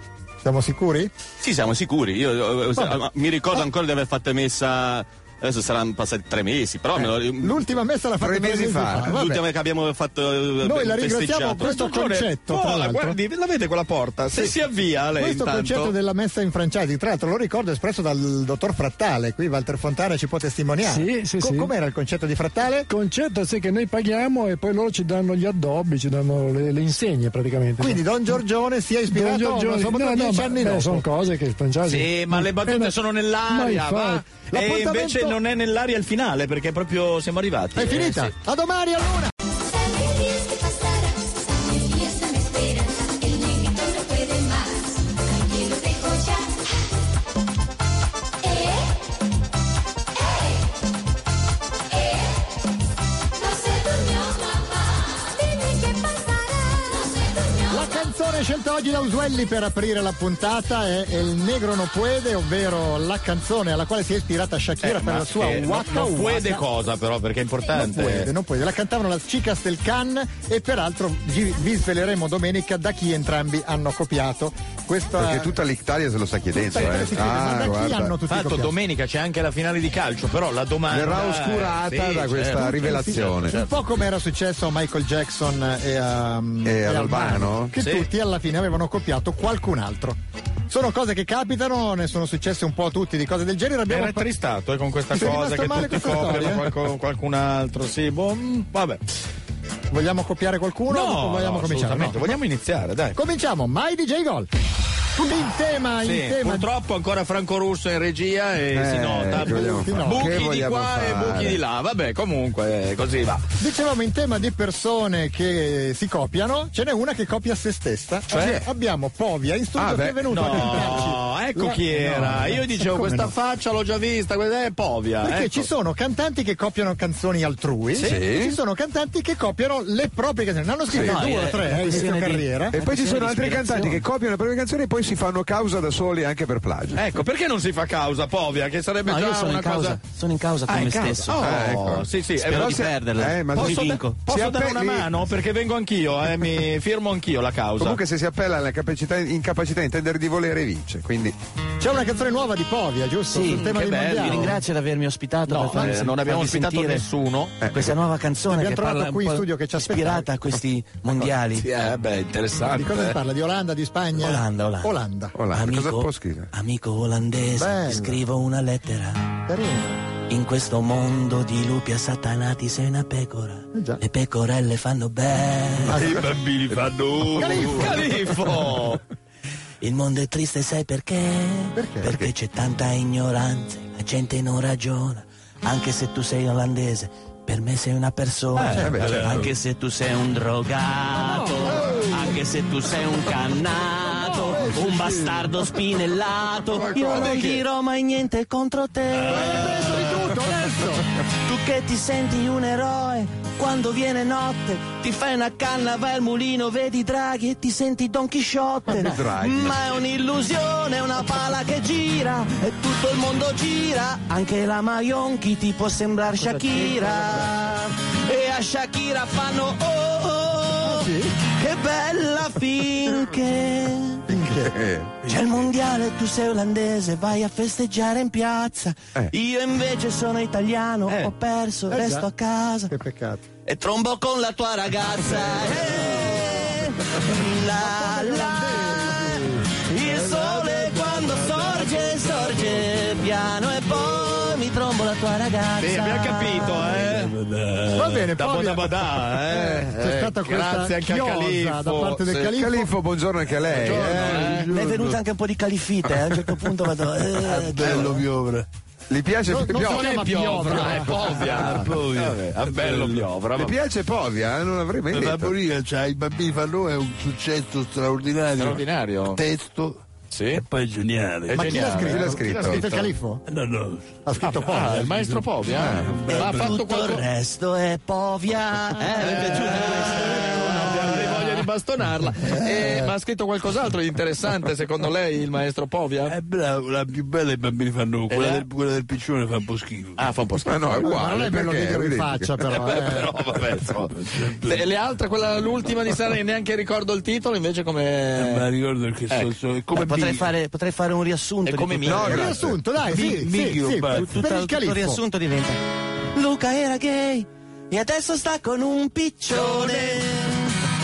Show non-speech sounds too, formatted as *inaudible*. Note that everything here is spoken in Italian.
Siamo sicuri? Sì, siamo sicuri. Io eh, eh, mi ricordo ancora di aver fatto messa. Adesso saranno passati tre mesi, però me lo- L'ultima messa l'ha fatta tre Eh. mesi fa. Vabbè. l'ultima che abbiamo fatto. eh, Noi la festeggiato. ringraziamo questo concetto. tra Oh, la, l'altro. guardi, la vede quella porta? Se Sì. si avvia lei Questo intanto. concetto della messa in franchising, tra l'altro lo ricordo espresso dal dottor Frattale, qui Walter Fontana ci può testimoniare. Sì, sì, Co- sì. Com'era il concetto di Frattale? concetto sì che noi paghiamo e poi loro ci danno gli addobbi, ci danno le, le insegne praticamente. Quindi Don Giorgione si è Don ispirato Giorgione- a una no, soprattutto no, dieci ma- anni beh, dopo. sono cose che il franchising Sì, ma le battute Eh, sono ma nell'aria, infatti. va. E L'appuntamento- invece non è nell'aria il finale, perché proprio siamo arrivati. È Eh, finita. sì. A domani allora. Tantos días que pasaron, tantos días que me esperan, el negrito no puede más, al que lo dejo ya. ¿Eh? ¿Eh? ¿Eh? No se durmió mamá, dime qué pasará, no se durmió La canzone scelta oggi da Usuelli per aprire la puntata è El Negro No Puede, ovvero la canzone alla quale si è ispirata Shakira Eh, per ma la sua che- no- Waka non puede Waka. cosa però, perché è Non importante. puede, non puede. La cantavano las chicas del Can e peraltro gi- vi sveleremo domenica da chi entrambi hanno copiato questa. Perché tutta l'Italia se lo sta chiedendo. Tutta l'Italia Eh. si chiede, ma da chi hanno tutti Tanto copiati? domenica c'è anche la finale di calcio, però la domanda Verrà oscurata Eh, Sì, da certo. questa rivelazione. Un po' come era successo a Michael Jackson e a, e ad Albano? che Sì. tutti alla fine avevano copiato qualcun altro. Sono cose che capitano, ne sono successe un po' a tutti di cose del genere. Abbiamo Era tristato eh, con questa Sei cosa rimasto che male tutti questa coprono storia? qualco- qualcun altro. Sì, boh, mm, vabbè. Vogliamo copiare qualcuno? o vogliamo cominciare? assolutamente. No. Vogliamo iniziare, dai. Cominciamo, My DJ Gol. In tema, Sì, in Eh, tema. purtroppo ancora Franco Russo in regia e Eh, si nota che vogliamo buchi, fare? buchi Che di vogliamo qua e fare? buchi di là. Vabbè, comunque eh, così va. Dicevamo in tema di persone che si copiano, ce n'è una che copia se stessa. Cioè? Abbiamo Povia in studio Ah, che beh, è venuto a comprarci. no, ecco la- chi era. no, Io dicevo, come questa no? faccia l'ho già vista, questa è Povia. Perché ecco. ci sono cantanti che copiano canzoni altrui, Sì. e ci sono cantanti che copiano le proprie canzoni. Ne hanno scritto Sì. due No, o è- tre è eh, inizio questione di- carriera. E poi ci sono altri cantanti che copiano le proprie canzoni e poi si fanno causa da soli anche per plagio. Ecco, perché non si fa causa, Povia? Che sarebbe No, già io sono una in causa. cosa. Sono in causa con Ah, in me causa. stesso. Oh, Ah, ecco. sì, sì. Spero eh, però di se- perderla. Eh, ma posso, così da- vinco. posso Si dare una appelli- mano? Perché vengo anch'io, eh, mi firmo anch'io la causa. Comunque se si appella alla capacità, incapacità di intendere di volere vince, quindi C'è una canzone nuova di Povia, giusto? Sì, Sul tema che di bello. mondiale. vi ringrazio di avermi ospitato. No, per farmi- eh, non abbiamo farvi ospitato sentire nessuno. Questa nuova canzone Abbiamo che trovato parla un qui in po' studio che ci aspettava. ispirata a questi mondiali. Sì, eh, beh, interessante. Di cosa si parla? Di Olanda, di Spagna? Olanda, Olanda. eh. Olanda. amico, amico olandese, Bello. ti scrivo una lettera. Carino. In questo mondo di lupi assatanati sei una pecora. Eh, Le pecorelle fanno Ah, bene. I bambini fanno. Califfo. Califfo! *laughs* Il mondo è triste, sai perché? Perché? c'è tanta ignoranza, la gente non ragiona. Anche se tu sei olandese, per me sei una persona. Eh, vabbè, certo. Anche se tu sei un drogato, anche se tu sei un cannato, un bastardo spinellato, Ecco, io non dirò mai niente contro te. Tu che ti senti un eroe, quando viene notte, ti fai una canna, vai al mulino, vedi Draghi e ti senti Don Chisciotte. Ma Draghi. Ma è un'illusione, una pala che gira, e tutto il mondo gira, anche la Maionchi ti può sembrare Shakira. E a Shakira fanno oh oh, che bella finché... C'è il mondiale, tu sei olandese, vai a festeggiare in piazza. Eh. Io invece sono italiano, ho perso, Eh, resto già. a casa Che peccato. e trombo con la tua ragazza. Eh, la, la. il sole quando sorge, sorge piano e poi mi trombo la tua ragazza. Sì, abbiamo capito, eh. Va bene, da Fabio. Boda Badà, eh. C'è Eh, stata grazie questa anche al chiosa Califfo. da parte del Sì. Califo. Califo, buongiorno anche a lei. Eh, eh. mi è venuta anche un po' di califite, eh, a un certo punto vado. eh, bello piovra. Gli piace Non- non si Piovra? eh. chiama Piovra, è Povia. Ah, Povia. Vabbè, Ah, bello Piovra, Mi vabbè. piace Povia, eh, non l'avrei mai La detto. Boria, cioè, i bambini fanno è un successo straordinario. Straordinario. Eh. Testo. Sì. E poi è geniale. Eh, È Ma chi geniale. l'ha scritto? Chi Chi l'ha scritto? Il Califo? No, no. Ha scritto Povia. ah, il maestro Povia, eh. E Ma ha fatto tutto qualco- il resto è povia. Eh, mi è piaciuto Avrei voglia di bastonarla. Eh, ma ha scritto qualcos'altro di interessante, secondo lei, il maestro Povia? È Eh, bravo, la più bella i bambini fanno, quella, Eh? del, quella del piccione fa un po' schifo. Ah, fa un po' schifo. Ma no, è uguale, Ma non è bello perché? vederlo in Vedi? faccia, però. Eh, eh. beh, però, vabbè, insomma. le, le altre, quella l'ultima di Sara, neanche ricordo il titolo, invece come. Ecco. Eh, ma ricordo che so- so- come Eh, potrei, Big. fare, potrei fare un riassunto. È come di Michio. tutto. No, Un grazie. riassunto, dai, sì, Mi- sì, Michio, sì, beh, per tutto, il tutto il califfo. riassunto diventa Luca era gay e adesso sta con un piccione